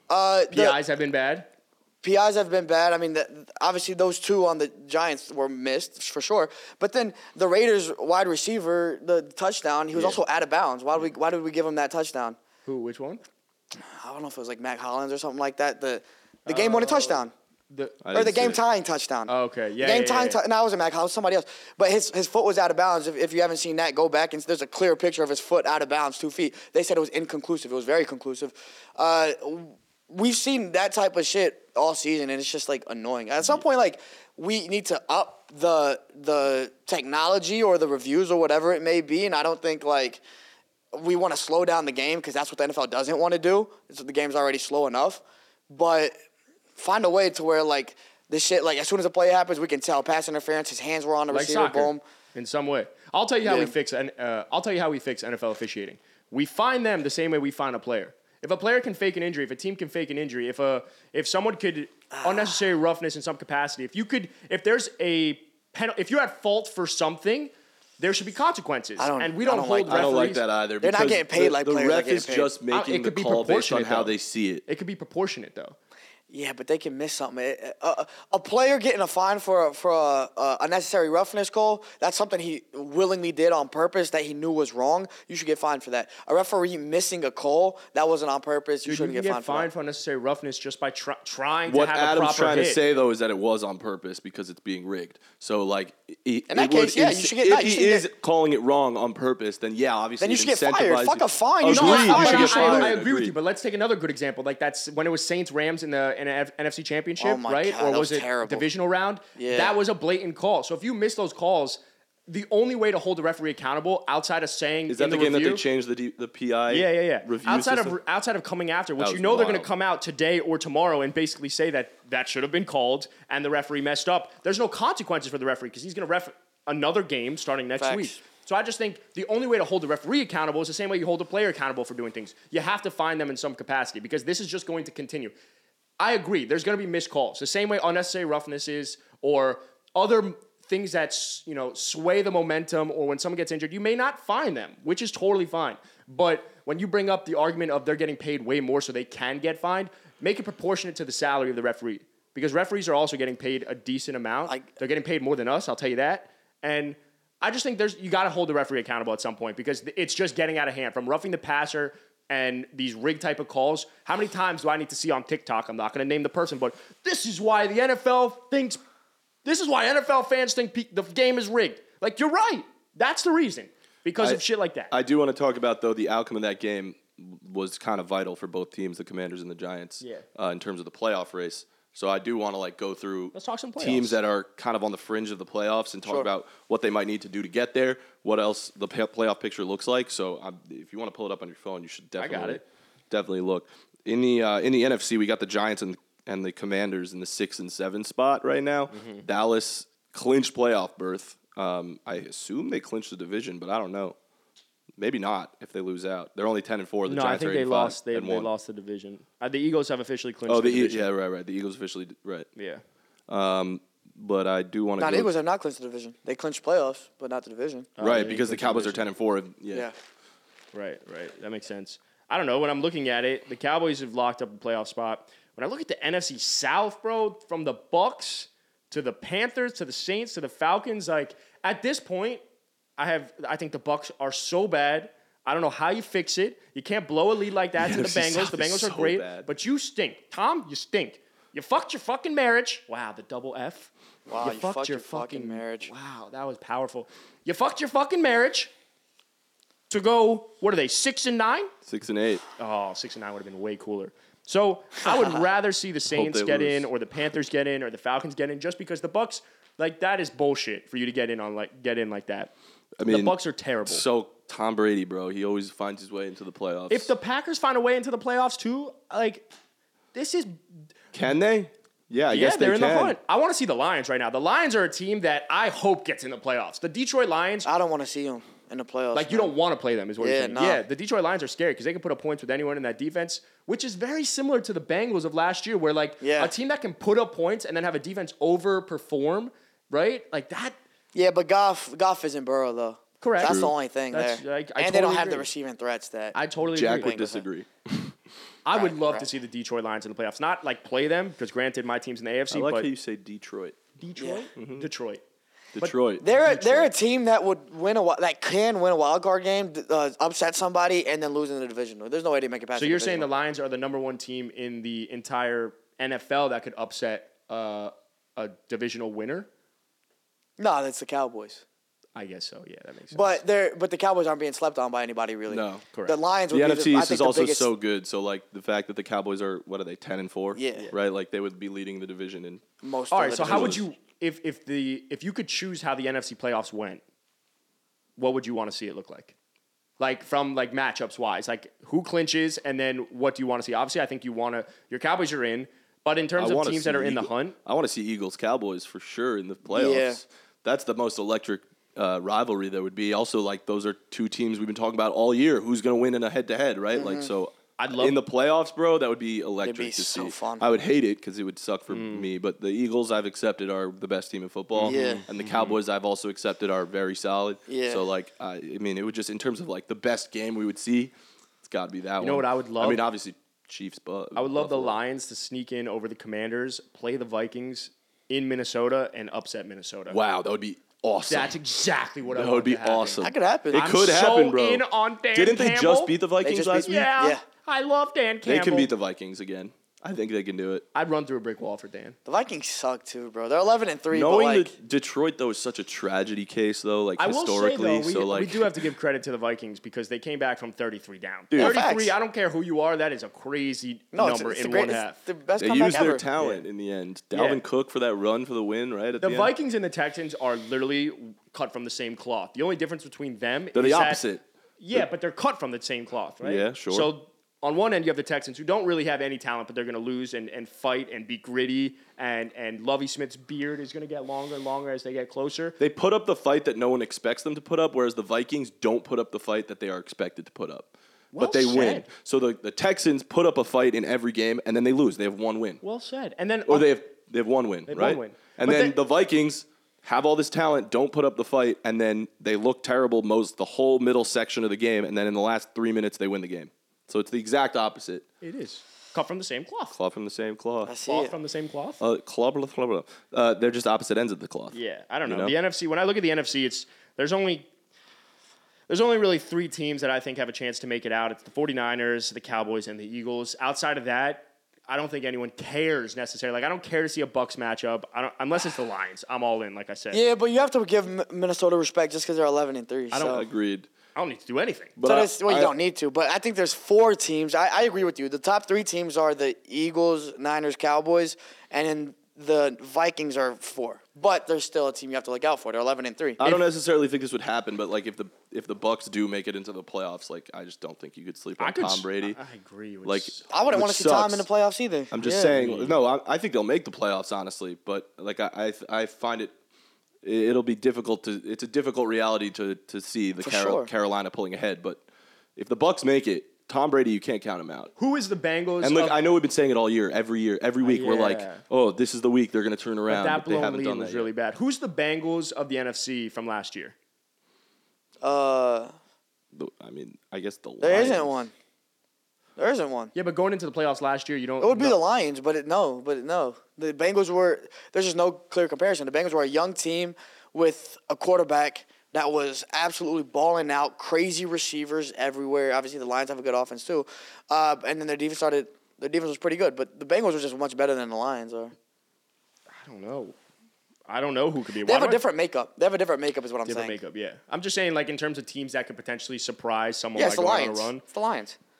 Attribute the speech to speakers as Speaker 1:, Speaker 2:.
Speaker 1: Uh, the
Speaker 2: PIs have been bad.
Speaker 1: PIs have been bad. I mean, the, obviously those two on the Giants were missed for sure. But then the Raiders wide receiver, the touchdown, he was also out of bounds. Why did we Why did we give him that touchdown?
Speaker 2: Who? Which one?
Speaker 1: I don't know if it was like Mac Hollins or something like that. The the game
Speaker 2: Uh,
Speaker 1: winning touchdown.
Speaker 2: The
Speaker 3: I
Speaker 1: or the
Speaker 3: didn't see
Speaker 1: game
Speaker 3: it.
Speaker 1: tying touchdown.
Speaker 2: Oh, Okay, yeah,
Speaker 1: Game
Speaker 2: yeah,
Speaker 1: tying.
Speaker 2: yeah, yeah.
Speaker 1: tou- no, it wasn't Mac Hollins. Somebody else. But his his foot was out of bounds. If, if you haven't seen that, go back and there's a clear picture of his foot out of bounds, two feet. They said it was inconclusive. It was very conclusive. Uh, w- we've seen that type of shit all season, and it's just like annoying. At
Speaker 2: Mm.
Speaker 1: some point, like we need to up the the technology or the reviews or whatever it may be. And I don't think like we want to slow down the game because that's what the NFL doesn't want to do. It's, the game's already slow enough, but find a way to where like this shit like as soon as the play happens, we can tell pass interference. His hands were on the
Speaker 2: like
Speaker 1: receiver.
Speaker 2: soccer
Speaker 1: Boom.
Speaker 2: in some way. I'll tell you how we
Speaker 1: Yeah.
Speaker 2: fix and uh, I'll tell you how we fix NFL officiating. We find them the same way we find a player. If a player can fake an injury, if a team can fake an injury, if a if someone could
Speaker 1: Ah.
Speaker 2: unnecessary roughness in some capacity, if you could, if there's a penalty, if you're at fault for something, there should be consequences.
Speaker 1: I don't-
Speaker 2: and we
Speaker 1: I
Speaker 2: don't,
Speaker 1: don't
Speaker 2: hold
Speaker 1: like-
Speaker 3: I don't like
Speaker 2: referees.
Speaker 3: that either.
Speaker 1: They're not
Speaker 3: because
Speaker 1: getting paid
Speaker 3: the,
Speaker 1: like
Speaker 3: the
Speaker 1: players are
Speaker 3: ref
Speaker 1: getting
Speaker 3: is
Speaker 1: paid.
Speaker 3: just
Speaker 2: I- it
Speaker 3: making the
Speaker 2: could be
Speaker 3: call based on
Speaker 2: proportionate,
Speaker 3: how
Speaker 2: though.
Speaker 3: they see it.
Speaker 2: It could be proportionate though.
Speaker 1: Yeah, but they can miss something. It- A, a player getting a fine for a, for a, a unnecessary roughness call, that's something he willingly did on purpose that he knew was wrong. You should get fined for that. A referee missing a call, that wasn't on purpose. You
Speaker 2: Dude, you
Speaker 1: shouldn't
Speaker 2: can
Speaker 1: get,
Speaker 2: get
Speaker 1: fined, for
Speaker 2: fined
Speaker 1: that.
Speaker 2: for unnecessary roughness just by try- trying
Speaker 3: what
Speaker 2: to have a
Speaker 3: Adam's
Speaker 2: proper
Speaker 3: trying
Speaker 2: hit.
Speaker 3: to say though is that it was on purpose because it's being rigged. So like, in
Speaker 1: that case, yeah, you should get-
Speaker 3: If
Speaker 1: no, you
Speaker 3: he
Speaker 1: should
Speaker 3: is
Speaker 1: get-
Speaker 3: calling it wrong on purpose, then yeah, obviously.
Speaker 1: Then you
Speaker 3: it
Speaker 1: should get fired.
Speaker 3: incentivizes-
Speaker 1: Fuck a fine. You
Speaker 3: Agreed.
Speaker 1: know what?
Speaker 3: You should
Speaker 1: Fine.
Speaker 3: get
Speaker 2: I, I-
Speaker 3: fired.
Speaker 2: I agree with
Speaker 3: Agreed.
Speaker 2: you, but let's take another good example. Like that's when it was Saints Rams in the in an NFC Championship,
Speaker 1: Oh my
Speaker 2: right?
Speaker 1: God,
Speaker 2: or
Speaker 1: that
Speaker 2: was,
Speaker 1: was
Speaker 2: it
Speaker 1: terrible.
Speaker 2: divisional round?
Speaker 1: Yeah.
Speaker 2: That was a blatant call. So if you miss those calls, the only way to hold the referee accountable outside of saying
Speaker 3: Is that
Speaker 2: in
Speaker 3: the,
Speaker 2: the,
Speaker 3: game that they
Speaker 2: review-
Speaker 3: changed the D, the PI?
Speaker 2: Yeah, yeah, yeah.
Speaker 3: Review
Speaker 2: outside
Speaker 3: system?
Speaker 2: of outside of coming after, which
Speaker 3: That
Speaker 2: you
Speaker 3: was
Speaker 2: know they're going to
Speaker 3: wild.
Speaker 2: come out today or tomorrow and basically say that that should have been called and the referee messed up. There's no consequences for the referee because he's going to ref another game starting next
Speaker 1: Facts.
Speaker 2: week. So I just think the only way to hold the referee accountable is the same way you hold the player accountable for doing things. You have to find them in some capacity because this is just going to continue. I agree. There's going to be missed calls. The same way unnecessary roughnesses or other things that s- you know sway the momentum or when someone gets injured, you may not find them, which is totally fine. But when you bring up the argument of they're getting paid way more so they can get fined, make it proportionate to the salary of the referee because referees are also getting paid a decent amount.
Speaker 1: I-
Speaker 2: They're getting paid more than us, I'll tell you that. And I just think there's you got to hold the referee accountable at some point because th- it's just getting out of hand from roughing the passer and these rig type of calls. How many times do I need to see on TikTok? I'm not going to name the person, but this is why the NFL thinks this is why NFL fans think pe- the game is rigged. Like you're right. That's the reason because
Speaker 3: I-
Speaker 2: of shit like that.
Speaker 3: I do want to talk about though the outcome of that game was kind of vital for both teams, the Commanders and the Giants,
Speaker 2: Yeah.
Speaker 3: uh, in terms of the playoff race. So I do want to like go through
Speaker 2: Let's talk some playoffs.
Speaker 3: teams that are kind of on the fringe of the playoffs and talk about what they might need to do to get there, what else the pa- playoff picture looks like. So um, if you want to pull it up on your phone, you should
Speaker 2: got
Speaker 3: definitely
Speaker 2: it.
Speaker 3: definitely look in the uh, in the NFC. We got the Giants and and the Commanders in the six and seven spot right now.
Speaker 2: Mm-hmm.
Speaker 3: Dallas clinched playoff berth. Um, I assume they clinched the division, but I don't know. Maybe not if they lose out. They're only ten and four. The
Speaker 2: no, I
Speaker 3: Giants
Speaker 2: think
Speaker 3: are
Speaker 2: they
Speaker 3: 85
Speaker 2: lost. They,
Speaker 3: and
Speaker 2: they
Speaker 3: one.
Speaker 2: lost the division. Uh, the Eagles have officially clinched.
Speaker 3: Oh, the
Speaker 2: the
Speaker 3: E-
Speaker 2: division.
Speaker 3: yeah, right, right. The Eagles officially d- right.
Speaker 2: yeah.
Speaker 3: But I do want to.
Speaker 1: Not
Speaker 3: go,
Speaker 1: Eagles have not clinched the division. They clinched playoffs, but not the division.
Speaker 2: Oh, yeah,
Speaker 3: right
Speaker 2: they
Speaker 3: because the
Speaker 2: clinched the
Speaker 3: Cowboys are
Speaker 2: division.
Speaker 3: ten and four. And, yeah.
Speaker 1: Yeah.
Speaker 2: Right, right. That makes sense. I don't know. When I'm looking at it, the Cowboys have locked up a playoff spot. When I look at the NFC South, bro, from the Bucks to the Panthers to the Saints to the Falcons, like at this point, I have I think the Bucks are so bad. I don't know how you fix it. You can't blow a lead like that
Speaker 3: The
Speaker 2: to the
Speaker 3: NFC
Speaker 2: Bengals.
Speaker 3: South
Speaker 2: The
Speaker 3: is
Speaker 2: Bengals are
Speaker 3: so
Speaker 2: great,
Speaker 3: bad.
Speaker 2: but you stink. Tom, you stink. You fucked your fucking marriage. Wow, the double F.
Speaker 1: Wow, you fucked your fucking marriage.
Speaker 2: Wow, that was powerful. You fucked your fucking marriage to go, what are they, six and nine?
Speaker 3: Six and eight.
Speaker 2: Oh, six and nine would have been way cooler. So I would rather see the Saints
Speaker 3: they
Speaker 2: get
Speaker 3: lose.
Speaker 2: in, or the Panthers get in, or the Falcons get in, just because the Bucks, like that is bullshit for you to get in on like get in like that.
Speaker 3: I
Speaker 2: the
Speaker 3: mean,
Speaker 2: Bucks are terrible.
Speaker 3: So Tom Brady, bro, he always finds his way into the playoffs.
Speaker 2: if the Packers find a way into the playoffs too, like this is
Speaker 3: can they? Yeah, I
Speaker 2: yeah,
Speaker 3: guess they
Speaker 2: they're in
Speaker 3: can.
Speaker 2: the hunt. I want to see the Lions right now. The Lions are a team that I hope gets in the playoffs. The Detroit Lions,
Speaker 1: I don't want to see them in the playoffs.
Speaker 2: Like you
Speaker 1: man.
Speaker 2: don't want to play them, is what
Speaker 1: Yeah,
Speaker 2: you're saying.
Speaker 1: nah.
Speaker 2: Yeah, the Detroit Lions are scary because they can put up points with anyone in that defense, which is very similar to the Bengals of last year, where like
Speaker 1: Yeah.
Speaker 2: a team that can put up points and then have a defense overperform, right? Like that.
Speaker 1: Yeah, but Goff, Goff isn't Burrow though.
Speaker 2: Correct.
Speaker 1: That's
Speaker 2: True.
Speaker 1: the only thing
Speaker 2: That's-
Speaker 1: there.
Speaker 2: like, I
Speaker 1: and they don't
Speaker 2: totally
Speaker 1: have the
Speaker 2: agree.
Speaker 1: receiving threats that.
Speaker 2: I totally
Speaker 3: Jack
Speaker 2: agree.
Speaker 3: would disagree.
Speaker 2: I would
Speaker 1: Right,
Speaker 2: love to
Speaker 1: right.
Speaker 2: see the Detroit Lions in the playoffs. Not like play them, because granted, my team's in the AFC,
Speaker 3: I like how
Speaker 2: but
Speaker 3: you say Detroit.
Speaker 2: Detroit,
Speaker 1: Mm-hmm.
Speaker 2: Detroit.
Speaker 3: Detroit.
Speaker 1: they're a, they're a team that would win a wi- that can win a wild card game, d- uh, upset somebody, and then lose in the divisional. There's no way they make it past.
Speaker 2: So
Speaker 1: the
Speaker 2: you're saying the
Speaker 1: divisional.
Speaker 2: Lions are the number one team in the entire NFL that could upset uh, a divisional winner?
Speaker 1: no, that's the Cowboys.
Speaker 2: I guess so. Yeah, that makes sense.
Speaker 1: But they're but the Cowboys aren't being slept on by anybody really.
Speaker 3: No,
Speaker 2: correct.
Speaker 1: The Lions
Speaker 3: the
Speaker 1: would be
Speaker 3: NFC
Speaker 1: the, I
Speaker 3: East
Speaker 1: think
Speaker 3: is
Speaker 1: the
Speaker 3: also
Speaker 1: biggest,
Speaker 3: so good. So like the fact that the Cowboys are what are they ten and four?
Speaker 1: Yeah. Yeah.
Speaker 3: right. Like they would be leading the division and
Speaker 1: most.
Speaker 2: All
Speaker 1: of
Speaker 2: right.
Speaker 1: the
Speaker 2: So how would
Speaker 1: division.
Speaker 2: you if if the if you could choose how the NFC playoffs went, what would you want to see it look like? Like from like matchups wise, like who clinches and then what do you want to see? Obviously, I think you want to your Cowboys are in, but in terms
Speaker 3: I
Speaker 2: of
Speaker 3: wanna
Speaker 2: teams that
Speaker 3: see
Speaker 2: are in the
Speaker 3: Eagle-
Speaker 2: hunt,
Speaker 3: I want to see Eagles Cowboys for sure in the playoffs.
Speaker 1: Yeah.
Speaker 3: That's the most electric uh, rivalry there would be. Also, like those are two teams we've been talking about all year. Who's going to win in a head to head, right? Like so,
Speaker 2: Mm-hmm. I'd love
Speaker 3: in the playoffs, bro. That would be electric
Speaker 1: be
Speaker 3: to
Speaker 1: so
Speaker 3: see.
Speaker 1: fun.
Speaker 3: I would hate it because it would suck for
Speaker 2: Mm.
Speaker 3: me. But the Eagles, I've accepted, are the best team in football.
Speaker 1: Yeah.
Speaker 3: And
Speaker 2: Mm-hmm.
Speaker 3: the Cowboys, I've also accepted, are very solid.
Speaker 1: Yeah.
Speaker 3: So like, I, I mean, it would just in terms of like the best game we would see, it's got to be that one.
Speaker 2: know what I would
Speaker 3: I
Speaker 2: love?
Speaker 3: mean, obviously Chiefs, but
Speaker 2: I would love the Lions to sneak in over the Commanders, play the Vikings in Minnesota, and upset Minnesota.
Speaker 3: Wow, that would be awesome.
Speaker 2: That's exactly what I
Speaker 3: that
Speaker 2: want
Speaker 3: would be
Speaker 2: to happen.
Speaker 3: awesome.
Speaker 1: That could happen.
Speaker 3: It
Speaker 1: I'm
Speaker 3: could
Speaker 2: so
Speaker 3: happen, bro.
Speaker 2: in on Dan
Speaker 3: Didn't they
Speaker 2: Campbell.
Speaker 3: just beat the Vikings
Speaker 1: just
Speaker 3: last
Speaker 1: beat-
Speaker 3: week?
Speaker 2: Yeah,
Speaker 1: Yeah.
Speaker 2: I love Dan
Speaker 3: They
Speaker 2: Campbell.
Speaker 3: can beat the Vikings again. I think they can do it.
Speaker 2: I'd run through a brick wall for Dan.
Speaker 1: The Vikings suck too, bro. They're 11 and three.
Speaker 3: Knowing
Speaker 1: but like,
Speaker 3: that Detroit though is such a tragedy case though, like
Speaker 2: I will say
Speaker 3: historically,
Speaker 2: though, we,
Speaker 3: so like
Speaker 2: we do have to give credit to the Vikings because they came back from 33 down.
Speaker 3: Yeah,
Speaker 2: 33.
Speaker 1: facts.
Speaker 2: I don't care who you are. That is a crazy
Speaker 1: no, it's,
Speaker 2: number
Speaker 1: it's
Speaker 2: in
Speaker 1: the greatest,
Speaker 2: one half.
Speaker 1: the best
Speaker 3: they
Speaker 1: comeback
Speaker 3: used
Speaker 1: ever.
Speaker 3: their talent in the end. Dalvin
Speaker 2: Yeah.
Speaker 3: Cook for that run for the win, right? At
Speaker 2: The
Speaker 3: the, end.
Speaker 2: Vikings and the Texans are literally cut from the same cloth. The only difference between them
Speaker 3: They're
Speaker 2: is
Speaker 3: the
Speaker 2: that-
Speaker 3: opposite.
Speaker 2: yeah, but they're cut from the same cloth, right?
Speaker 3: Yeah, sure.
Speaker 2: So on one end you have the Texans who don't really have any talent, but they're going to lose and, and fight and be gritty, and and Lovey Smith's beard is going to get longer and longer as they get closer.
Speaker 3: They put up the fight that no one expects them to put up, whereas the Vikings don't put up the fight that they are expected to put up.
Speaker 2: Well
Speaker 3: but they win.
Speaker 2: said.
Speaker 3: So the, the Texans put up a fight in every game and then they lose. They have one win.
Speaker 2: Well said. And then
Speaker 3: or they have they have one win,
Speaker 2: have one
Speaker 3: right?
Speaker 2: win.
Speaker 3: And
Speaker 2: But
Speaker 3: then
Speaker 2: they-
Speaker 3: the Vikings have all this talent, don't put up the fight, and then they look terrible most the whole middle section of the game, and then in the last three minutes they win the game. So it's the exact opposite.
Speaker 2: it is cut from the same cloth.
Speaker 3: Claw from the same claw.
Speaker 1: I see
Speaker 2: Cloth
Speaker 1: it.
Speaker 2: from the same cloth.
Speaker 3: Uh, claw, blah, blah, blah. Uh, they're just opposite ends of the cloth.
Speaker 2: Yeah, I don't
Speaker 3: You
Speaker 2: know.
Speaker 3: know?
Speaker 2: The NFC. When I look at the NFC, it's there's only there's only really three teams that I think have a chance to make it out. It's the 49ers, the Cowboys, and the Eagles. Outside of that, I don't think anyone cares necessarily. Like I don't care to see a Bucks matchup. I don't unless it's the Lions. I'm all in. Like I said,
Speaker 1: Yeah, but you have to give M- Minnesota respect just because they're 11 and three. I
Speaker 2: don't
Speaker 1: so.
Speaker 3: Agreed.
Speaker 2: I don't need to do anything.
Speaker 3: But
Speaker 1: so
Speaker 3: I-
Speaker 1: there's, well, you
Speaker 3: I-
Speaker 1: don't need to, but I think there's four teams. I, I agree with you. The top three teams are the Eagles, Niners, Cowboys, and then the Vikings are four. But there's still a team you have to look out for. They're 11 and three.
Speaker 3: I don't necessarily think this would happen, but like if the if the Bucks do make it into the playoffs, like I just don't think you could sleep on
Speaker 2: I could,
Speaker 3: Tom Brady.
Speaker 2: I, I agree. With
Speaker 3: like
Speaker 1: I wouldn't
Speaker 3: which
Speaker 1: want to see Tom in
Speaker 3: sucks.
Speaker 1: the playoffs either.
Speaker 3: I'm just
Speaker 1: Yeah.
Speaker 3: saying. No, I, I think they'll make the playoffs, honestly. But like I, I, th- I find it, it- it'll be difficult to. It's a difficult reality to to see the Carol,
Speaker 1: sure.
Speaker 3: Carolina pulling ahead. But if the Bucks make it, Tom Brady, you can't count him out.
Speaker 2: who is the Bengals?
Speaker 3: And look,
Speaker 2: of-
Speaker 3: I know we've been saying it all year, every year, every week. We're like,
Speaker 2: yeah.
Speaker 3: oh, this is the week they're going to turn around.
Speaker 2: that
Speaker 3: but they
Speaker 2: blown
Speaker 3: haven't
Speaker 2: lead
Speaker 3: done
Speaker 2: was
Speaker 3: that.
Speaker 2: really
Speaker 3: Really
Speaker 2: bad. Who's the Bengals of the NFC from last year?
Speaker 1: Uh,
Speaker 3: I mean, I guess the
Speaker 1: there
Speaker 3: Lions.
Speaker 1: not one. There isn't one.
Speaker 2: Yeah, but going into the playoffs last year, you don't.
Speaker 1: It would be the Lions, but it, no, but it, no. The Bengals were there's just no clear comparison. The Bengals were a young team with a quarterback that was absolutely balling out, crazy receivers everywhere. Obviously, the Lions have a good offense too, uh, and then their defense started. Their defense was pretty good, but the Bengals were just much better than the Lions are.
Speaker 2: I don't know. I don't know who could be.
Speaker 1: They
Speaker 2: Why
Speaker 1: have a
Speaker 2: do I-
Speaker 1: different makeup. They have a different makeup, is what I'm
Speaker 2: Different
Speaker 1: saying.
Speaker 2: makeup, yeah. I'm just saying, like in terms of teams that could potentially surprise someone
Speaker 1: Yeah,
Speaker 2: like
Speaker 1: it's the
Speaker 2: going on
Speaker 1: Lions.
Speaker 2: a run.
Speaker 1: It's the Lions.